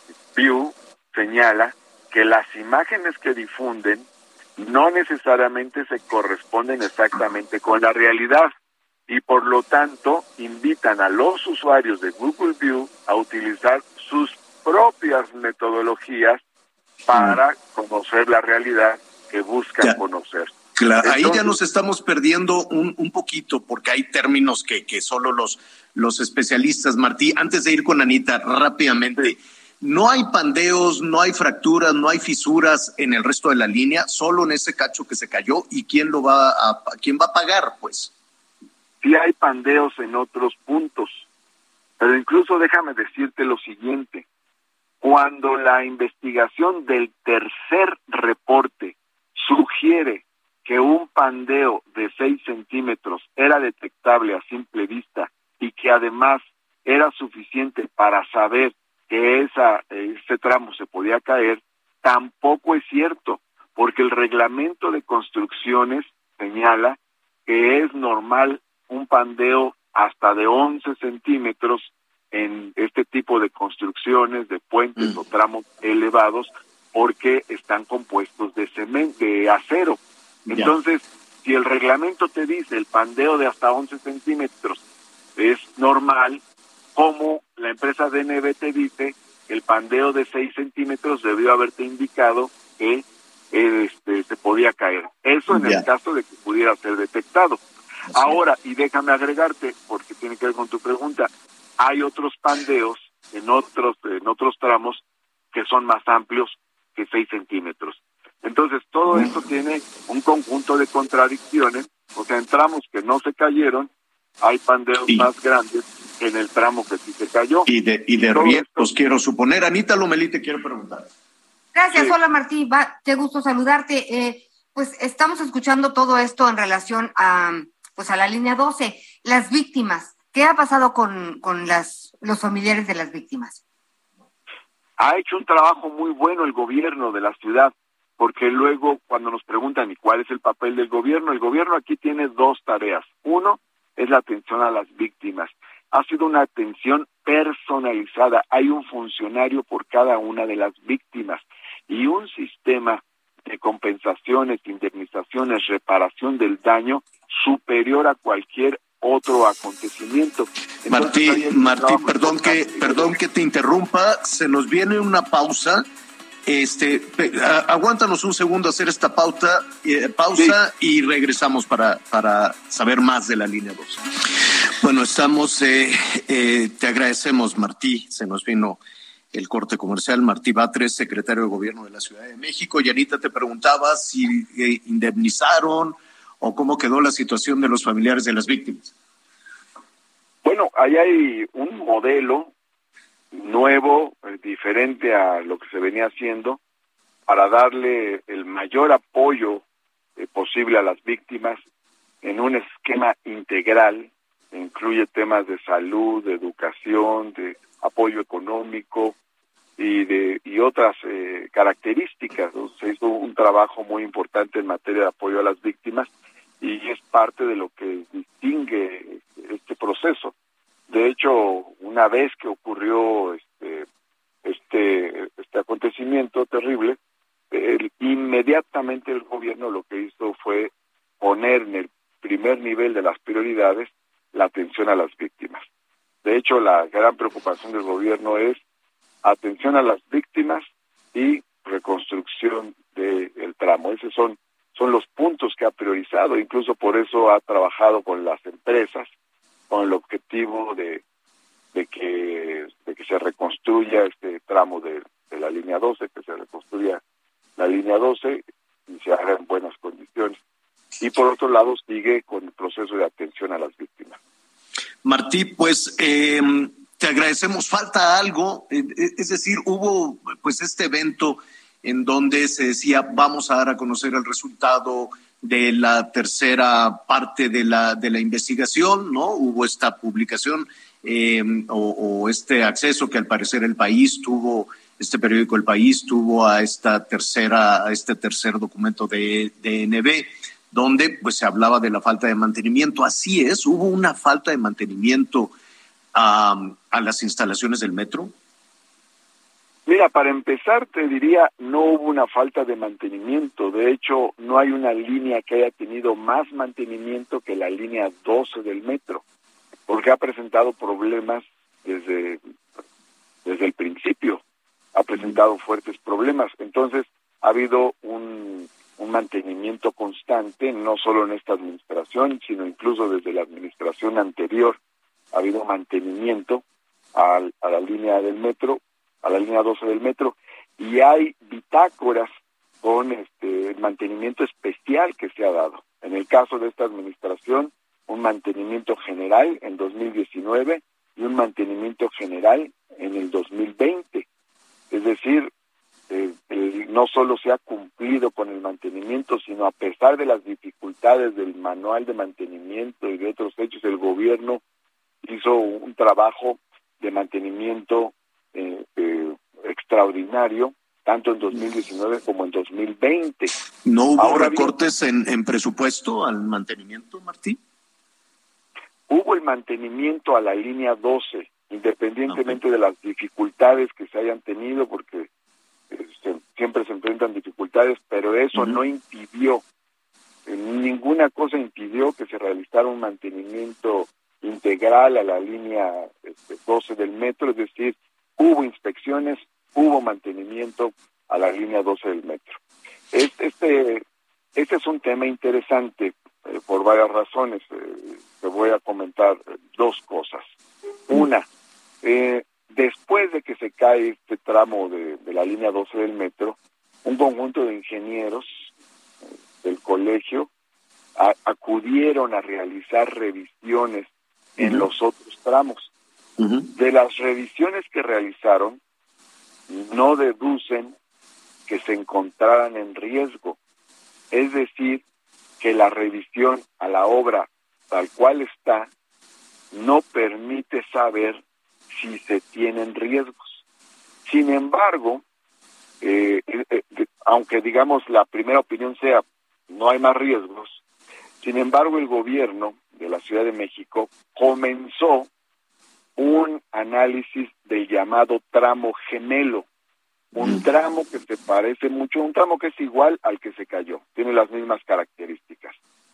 View señala que las imágenes que difunden no necesariamente se corresponden exactamente con la realidad y por lo tanto invitan a los usuarios de Google View a utilizar sus propias metodologías para conocer la realidad que buscan conocer. Claro, ahí ya nos estamos perdiendo un, un poquito porque hay términos que, que solo los, los especialistas, Martí, antes de ir con Anita, rápidamente. No hay pandeos, no hay fracturas, no hay fisuras en el resto de la línea, solo en ese cacho que se cayó. ¿Y quién lo va a, quién va a pagar, pues? Sí hay pandeos en otros puntos, pero incluso déjame decirte lo siguiente. Cuando la investigación del tercer reporte sugiere que un pandeo de 6 centímetros era detectable a simple vista y que además era suficiente para saber que esa, ese tramo se podía caer, tampoco es cierto, porque el reglamento de construcciones señala que es normal un pandeo hasta de 11 centímetros en este tipo de construcciones, de puentes o tramos elevados, porque están compuestos de cemento, de acero. Entonces, si el reglamento te dice el pandeo de hasta 11 centímetros es normal, como la empresa DNB te dice el pandeo de 6 centímetros debió haberte indicado que este, se podía caer. Eso en el caso de que pudiera ser detectado. Ahora, y déjame agregarte, porque tiene que ver con tu pregunta, hay otros pandeos en otros, en otros tramos que son más amplios que 6 centímetros. Entonces, todo esto tiene un conjunto de contradicciones, o sea, en tramos que no se cayeron, hay pandeos más grandes en el tramo que sí se cayó. Y de, y de riesgos, quiero suponer. Anita Lomelí te quiero preguntar. Gracias, hola Martín, Va, qué gusto saludarte. Eh, pues estamos escuchando todo esto en relación a, pues a la línea 12. Las víctimas, ¿qué ha pasado con, con las, los familiares de las víctimas? Ha hecho un trabajo muy bueno el gobierno de la ciudad, porque luego cuando nos preguntan, ¿y cuál es el papel del gobierno? El gobierno aquí tiene dos tareas. Uno es la atención a las víctimas ha sido una atención personalizada. Hay un funcionario por cada una de las víctimas y un sistema de compensaciones, indemnizaciones, reparación del daño superior a cualquier otro acontecimiento. Martín, Martín, perdón que, perdón que te interrumpa, se nos viene una pausa este, aguántanos un segundo a hacer esta pauta, eh, pausa y regresamos para, para saber más de la línea 2. Bueno, estamos, eh, eh, te agradecemos, Martí, se nos vino el corte comercial. Martí Batres, secretario de Gobierno de la Ciudad de México. Y Anita te preguntaba si indemnizaron o cómo quedó la situación de los familiares de las víctimas. Bueno, ahí hay un modelo nuevo, eh, diferente a lo que se venía haciendo, para darle el mayor apoyo eh, posible a las víctimas en un esquema integral, incluye temas de salud, de educación, de apoyo económico, y de y otras eh, características. Se hizo un trabajo muy importante en materia de apoyo a las víctimas y es parte de lo que distingue este proceso. De hecho, una vez que ocurrió este este este acontecimiento terrible, inmediatamente el gobierno lo que hizo fue poner en el primer nivel de las prioridades la atención a las víctimas. De hecho, la gran preocupación del gobierno es atención a las víctimas y reconstrucción del tramo. Esos son, son los puntos que ha priorizado, incluso por eso ha trabajado con las empresas con el objetivo de, de, que, de que se reconstruya este tramo de, de la línea 12, que se reconstruya la línea 12 y se haga en buenas condiciones. Y por otro lado, sigue con el proceso de atención a las víctimas. Martí, pues eh, te agradecemos. Falta algo, eh, eh, es decir, hubo pues este evento en donde se decía vamos a dar a conocer el resultado de la tercera parte de la de la investigación, ¿no? Hubo esta publicación eh, o, este acceso que al parecer el país tuvo, este periódico El País tuvo a esta tercera, a este tercer documento de DNB donde pues se hablaba de la falta de mantenimiento. Así es, hubo una falta de mantenimiento a las instalaciones del metro? Mira, para empezar te diría, no hubo una falta de mantenimiento. De hecho, no hay una línea que haya tenido más mantenimiento que la línea 12 del metro, porque ha presentado problemas desde, desde el principio. Ha presentado fuertes problemas. Entonces, ha habido un, un mantenimiento constante, no solo en esta administración, sino incluso desde la administración anterior ha habido mantenimiento a, a la línea del metro, a la línea 12 del metro, y hay bitácoras con este mantenimiento especial que se ha dado. En el caso de esta administración, un mantenimiento general en 2019 y un mantenimiento general en el 2020. Es decir, eh, no solo se ha cumplido con el mantenimiento, sino a pesar de las dificultades del manual de mantenimiento y de otros hechos, el gobierno hizo un trabajo de mantenimiento eh, eh, extraordinario, tanto en 2019 como en 2020. ¿No hubo Ahora recortes bien, en, en, presupuesto al mantenimiento, Martín? Hubo el mantenimiento a la línea 12, independientemente okay. de las dificultades que se hayan tenido, porque este, siempre se enfrentan dificultades, pero eso uh -huh. no impidió, ninguna cosa impidió que se realizara un mantenimiento integral a la línea este, 12 del metro, es decir, hubo inspecciones, hubo mantenimiento a la línea 12 del metro. Este, este, es un tema interesante eh, por varias razones. Eh, te voy a comentar dos cosas. Una, eh, después de que se cae este tramo de, de, la línea 12 del metro, un conjunto de ingenieros del colegio a, acudieron a realizar revisiones en los otros tramos. De las revisiones que realizaron, no deducen que se encontraran en riesgo. Es decir, que la revisión a la obra tal cual está no permite saber si se tienen riesgos. Sin embargo, eh, eh, eh, aunque digamos la primera opinión sea no hay más riesgos, sin embargo el gobierno de la Ciudad de México comenzó análisis del llamado tramo gemelo, un mm. tramo que se parece mucho, un tramo que es igual al que se cayó, tiene las mismas características.